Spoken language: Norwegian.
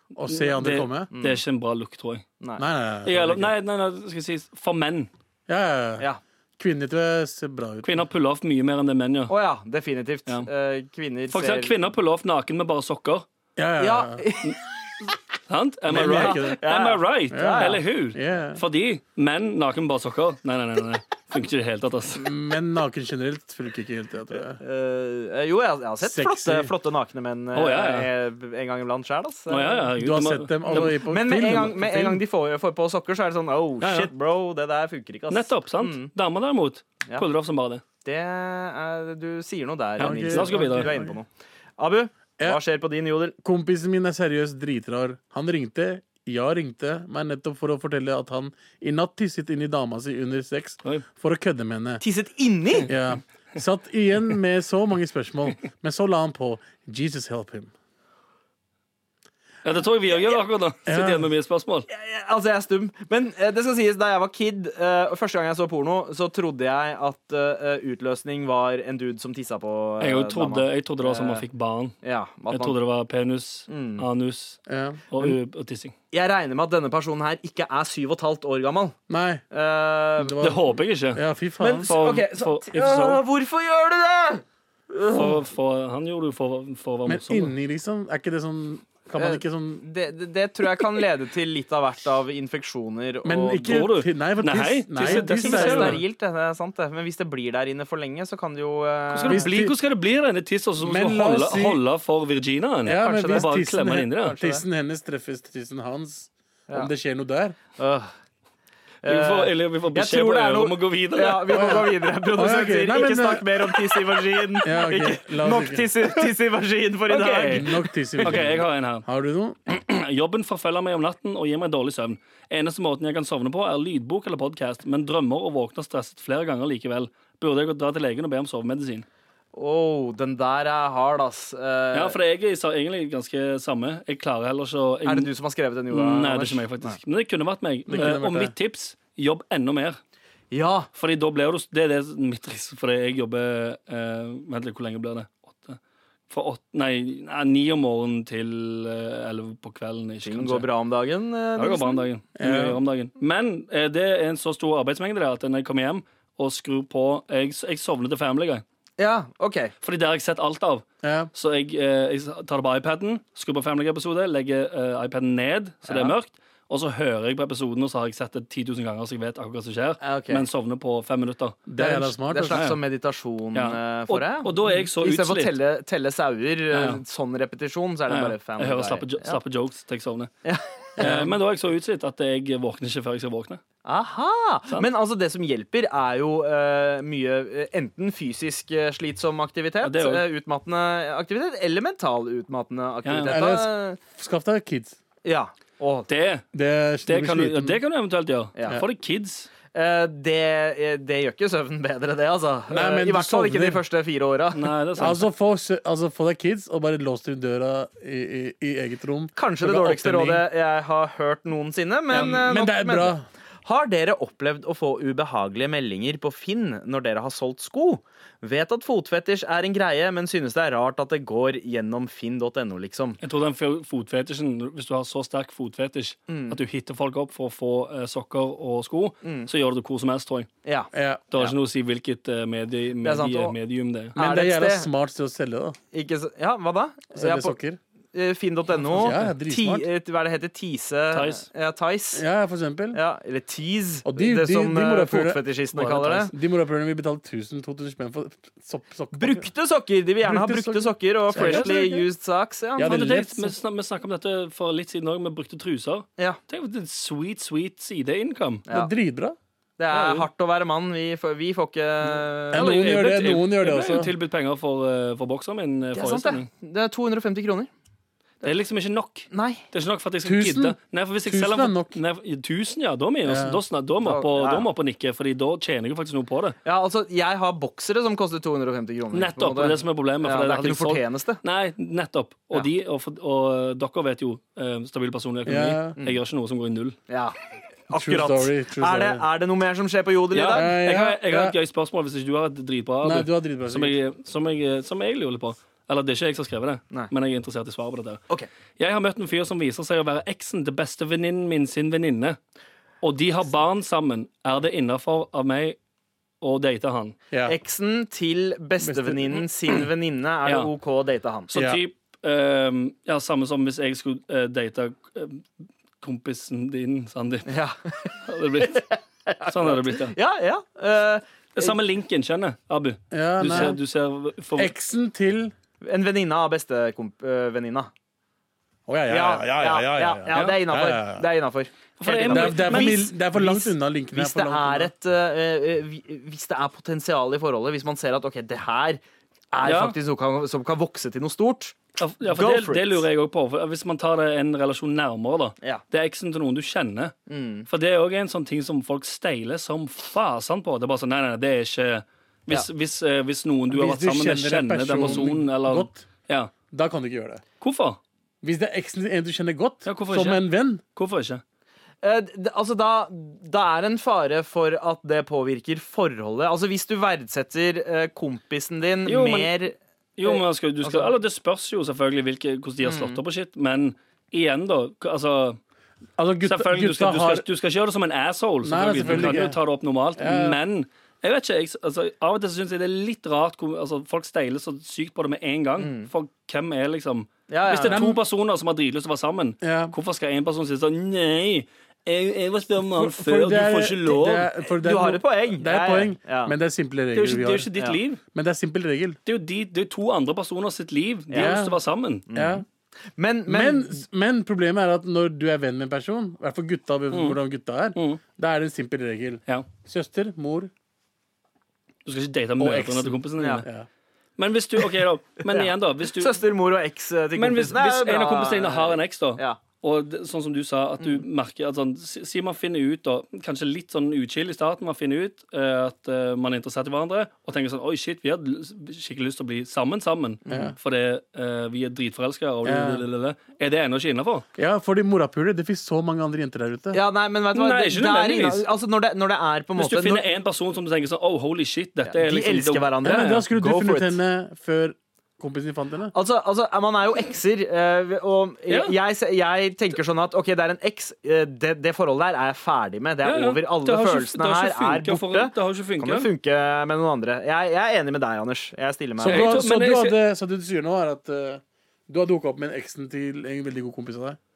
Å se andre det, komme? det er ikke en bra look, tror jeg. Nei, nei, jeg nei. eller, nei, nei, nei, skal jeg si for menn. Ja, ja, ja. Ja. Kvinner tror jeg ser bra ut. Kvinner puller off mye mer enn det menn gjør. Å ja, definitivt. Ja. Eh, kvinner For eksempel, ser kvinner puller off naken med bare sokker. Ja, ja, Ja, Eh, ja. Sant? Am I Men vi er right? ikke det. Am I right? Ja. Eller hun? Ja. Fordi menn naken med bare sokker. Nei, nei, nei. nei. Funker ikke i det hele tatt. ass Men naken generelt funker ikke helt, jeg tror jeg. eh, Jo, jeg, jeg har sett Sexy. flotte, flotte nakne menn eh, Å, ja, ja. eh, en gang iblant sjæl. Altså. Å, ja, ja, Du har de- sett dem alle i på Men med en, gang, film. med en gang de får, får på sokker, så er det sånn Oh, Ja, ja. shit, bro, det der funker ikke, ass. Nettopp, sant? Mm. Damer derimot Ja. puller off som bare det. Det er, du sier noe der. Ja, Nils. ok. La oss gå videre. Du er inne på noe. Abu, Ja. hva skjer på din jodel? Kompisen min er seriøst dritrar. Han ringte, jeg ringte meg nettopp for å fortelle at han i natt tisset inn i dama si under sex Oi. for å kødde med henne. Tisset inni? Ja. Satt igjen med så mange spørsmål, men så la han på Jesus help him. Ja, det tror jeg vi òg gjør akkurat nå. Sitter igjen med mye spørsmål. Altså, jeg er stum. Men eh, det skal sies, da jeg var kid, eh, og første gang jeg så porno, så trodde jeg at eh, utløsning var en dude som tissa på eh, Jeg, jo trodde, dama. jeg trodde det var Eh, sånn man fikk barn. Ja, at Jeg man, trodde det var penis, Mm. anus Ja. og, og tissing. jeg regner med at denne personen her ikke er syv og et halvt år gammel. Nei. Eh, Det Det var, håper jeg ikke. ja, fy men faen. for- ok, så, for- if Ah, so. Hvorfor gjør du det?! For, for, han gjorde det jo for, for å være Men morsom. inni, liksom, er ikke det sånn Kan man ikke sånn Det, det, det tror jeg kan lede til litt av hvert av infeksjoner og Men ikke Tror du? ti- Nei, for Nei, tiss, tiss- nei, tiss- tiss tiss- Det er er jo- sterilt, det er sant det. Men hvis det blir der inne for lenge, så kan det jo eh, Hvordan skal det bli, Hvordan skal det bli der inne tiss, og så skal Men du la oss holde, si- holde for virginaen? Ja, Kanskje men det hvis er bare å tissen, klemme den inn i det, hen- kanskje det. tissen hennes treffes til tissen hans, Ja. om det skjer noe der øh. Vi får, eller vi får Jeg beskjed tror på det er øret noe- om å gå videre. Ja, vi må gå videre. Produsent ok. sier Nei, men, ikke eh, snakk mer om tiss i vagin. Ja, ok. Ikke- La oss Nok ikke. tiss i- tiss i vagin for i Ok. dag. Nok tiss i OK, jeg har en her. Har du noe? Jobben forfølger meg om natten og gir meg dårlig søvn. Eneste måten jeg kan sovne på, er lydbok eller podkast, men drømmer og våkner stresset flere ganger likevel. Burde jeg gå dra til legen og be om sovemedisin? Oh, den der er hard, ass. Eh, Ja, for jeg er sa- egentlig ganske samme. Jeg klarer heller ikke å jeg, er det du som har skrevet den, Joa? Nei, det er Anders? ikke meg, faktisk. Men det kunne vært meg. kunne Eh, vært Og det. mitt tips jobb enda mer. Ja. Fordi da blir du Det er det som er mitt triks, fordi jeg jobber eh, Vent litt, hvor lenge blir det? Åtte? Fra åtte Nei, nei, ni om morgenen til eh, elleve på kvelden. Ikke, Ting kanskje. går bra om dagen. eh, Ja, det går bra om dagen. Det er mye å Ja. gjøre om dagen. Men eh, det er en så stor arbeidsmengde der at når jeg kommer hjem og skrur på Jeg, jeg sovner til Family Guy. Ja, OK. Fordi det har jeg sett alt av. Ja. Så jeg, eh, jeg tar det på iPaden, skrur på Family Guy-episode, legger eh, iPaden ned så det Ja. er mørkt. Og så hører jeg på episoden, og så har jeg sett det 10 000 ganger, så jeg vet akkurat hva som skjer. Ja, Ah, ok. Men sovner på fem minutter. Det er jævla smart. det er altså. slags som meditasjon Ja. eh, Og, for deg. og da er jeg så Istedenfor å utslitt. telle, telle sauer, eh, ja. sånn repetisjon, så er det Ja, bare fem. Eh, jeg hører der. slappe, jo- Ja. slappe jokes til jeg sovner. Ja. Eh, Men da er jeg så utslitt at jeg våkner ikke før jeg skal våkne. Aha! Men altså det som hjelper, er jo eh, mye eh, enten fysisk eh, slitsom Ja, aktivitet, det er jo- eh, utmattende aktivitet, eller mental utmattende aktivitet. Ja, Ja, ja. Eller- Skaff deg kids. ja. Og, Det, Det, er- det, blir kan, du, ja, sliten. det kan du eventuelt gjøre. Ja. For det er kids. eh, det, eh, det gjør ikke søvnen bedre, det, altså. Nei, Eh, men I du hvert fall ikke de sovner. første fire åra. Nei, det er sant. Altså få, sø- altså få deg kids og bare lås dem i døra i, i, i eget rom. Kanskje det Klokka dårligste åtte, ni. rådet jeg har hørt noensinne, men, Ja, eh, men nok det er med bra. Har dere opplevd å få ubehagelige meldinger på Finn når dere har solgt sko? Vet at fotfetisj er en greie, men synes det er rart at det går gjennom finn.no, liksom. jeg tror den fo- fotfetisjen, Hvis du har så sterk fotfetisj Mm. at du hitter folk opp for å få eh, sokker og sko, så gjør du det hvor som helst, tror jeg. Ja. Ja. Det har ikke noe å si hvilket eh, medie, er sant, medie, og- medium det er. Men Er det er det et jævla sted- smart sted å selge, da. Ikke så, ja, hva da? Selge Ja, på, sokker. eh, Finn.no. Ja, Ti, dritsmart. eh, hva er det heter? Tise? Tice. Ja, Tice. Ja. Ja, for eksempel. eller Tease, Og de- det de- som de må eh, da føle- fotfetisjistene Bare kaller det. De morapulerne vil betale 1000-2000 spenn for sopp- sokker. Brukte sokker! De vil gjerne ha Brukte brukte sokker. sokker og Ja, det er freshly greit. used socks. Ja, Ja, Men det det, er det, lett. vi snak- vi snakket om dette for litt siden òg, med brukte truser. ja. Tenk på en sweet, sweet sideinnkom. Det er dritbra. Det Ja, er jo. hardt å være mann. Vi får, vi får ikke Ja, noen gjør det, noen gjør det Jeg ble jo også. tilbudt penger for, eh, for bokseren min. eh, Det er forrige sant, sending. det. Det er 250 kroner. Det er liksom ikke nok. Nei. Det er ikke nok for at jeg skal Tusen? gidde. Nei, for hvis jeg Tusen selger for- er nok. Nei, for- ja, tusen, ja. Da må jeg Ja. da snak- da må jeg på- Ja. da må jeg på nikke, Fordi da tjener jeg faktisk noe på det. Ja, altså, jeg har boksere som koster 250 kroner. på en Nettopp. måte. Det er det som er problemet. ja, for det er hadde ikke noe jeg solgt- fortjeneste. Nei, nettopp. Og, Ja. de, og, for, og dere vet jo eh, stabil personlig økonomi. Ja. Jeg gjør ikke noe som går i null. Ja. True Akkurat. story, true er, det, story. Eh, er det noe mer som skjer på Jodel Ja, i dag? jeg, har, jeg har et ja. gøy spørsmål hvis ikke du har et dritbra Nei, Abu, du har dritbra som, jeg, som, jeg, som jeg lurer på. Eller det er ikke jeg som har skrevet det, Nei. men jeg er interessert i svaret på dette. Ok. Jeg har møtt en fyr som viser seg å være eksen til bestevenninnen min sin venninne. Og de har barn sammen. Er det innafor av meg å date han? Ja. Eksen til bestevenninnen sin venninne. Er det Ja. OK å date han? Så Ja. typ ehm, Ja, samme som hvis jeg skulle eh, date ehm, kompisen din, Sandeep. Ja, Hadde det blitt. Sånn hadde det blitt, ja. ja. ja. Eh, Samme linken, kjenner jeg, Abu. Ja, Du nei. ser, du ser for, Eksen til en venninne av bestevenninna. Å ja, ja, ja, ja, ja, ja, ja. ja, det er innafor. Ja, ja, ja. Det er innafor. for det er- Det er, det, er for, Men mil- det er for langt unna linken. Hvis det er et eh, eh, vi- Hvis det er potensial i forholdet, hvis man ser at OK, det her er Ja. faktisk noe kan- som kan vokse til noe stort Ja, for- ja, for Go det, for det it. lurer jeg òg på. For hvis man tar det en relasjon nærmere, da. Ja. Det er eksen til noen du kjenner. Mm. For det er òg en sånn ting som folk steiler som fasen på. Det er bare sånn, nei, nei, det er ikke Hvis, hvis, eh, hvis noen du har Hvis vært du sammen med, kjenner en kjenner den person personen, eller godt. Ja. Da kan du ikke gjøre det. Hvorfor? Hvis det er eksen til en du kjenner godt, Ja, hvorfor som ikke? en venn Hvorfor ikke? Eh, d- Altså, da, da er en fare for at det påvirker forholdet. Altså, hvis du verdsetter eh, kompisen din Jo, men- mer Jo, Eh, men skal, du skal, Altså- eller Det spørs jo selvfølgelig hvilke, hvordan de har Mm. slått opp og shit, men igjen, da. k- Altså, altså, gutta, selvfølgelig, du gutta skal, du, har skal, du skal ikke gjøre det som en asshole, Nei, selvfølgelig. selvfølgelig du kan ikke. jo ta det opp normalt, ja. men jeg vet ikke, jeg, altså, av og til syns jeg det er litt rart hvor altså, folk steiler så sykt på det med en gang. Mm. For hvem er liksom Ja, ja, Hvis det er ja. to personer som har dritlyst til å være sammen, Ja. hvorfor skal en person si sånn Nei, jeg, jeg var spørre om han For- før, for og du det er- får ikke lov. det Det er- for det er Du har no- et poeng. Det er Ja, et ja, poeng, ja. men det er simple er jo regler ikke, vi det er jo ikke har. ditt Ja. liv. Men det er simpel regel. Det er jo de, det er jo to andre personer sitt liv. De har Ja. lyst til å være sammen. Ja. Men, men, Men, men problemet er at når du er venn med en person, i hvert fall gutta, vet hvordan gutta er, da er det en simpel regel. Mm. Ja. Søster, mor Du skal ikke date mødrene eksen. til kompisene Ja. dine. Men hvis du, ok da, men igjen da hvis du, søster, mor og eks eh, til Men hvis, kompisen er hvis en bra. av kompisene dine har en eks, da, Ja. Mm. Og det, sånn som du sa, at du merker at sånn, Si si man finner ut, da, kanskje litt sånn uchill i starten, man finner ut eh, at eh, man er interessert i hverandre, og tenker sånn Oi, shit, vi har l- skikkelig lyst til å bli sammen sammen, fordi eh, vi er dritforelska, og Ja. lille. Er det ennå ikke innafor? Ja, fordi morapuler, det finnes så mange andre jenter der ute. Ja, nei, men vet du hva? Nei, det, ikke det er nødvendigvis. inna- altså, når, det, når det er på en Hvis du måte finner når, en person som du tenker sånn Oh, holy shit, dette er De liksom elsker hverandre. Ja, men da skulle du Go for it. funnet henne før kompisen din fant henne. Altså, altså, man er jo ekser, eh, og Ja. jeg, jeg tenker sånn at OK, det er en eks. eh, Det, det forholdet der er jeg ferdig med. Det er Ja, ja. over. Alle Det har ikke- følelsene det har her ikke er funket for- borte. det har ikke kan funket. jo funke med noen andre. Jeg, jeg er enig med deg, Anders. Jeg stiller Så meg du, Jeg har- tror- så men du jeg- hadde, så det du sier nå, er at eh, du har dukka opp med en eksen til en veldig god kompis av deg?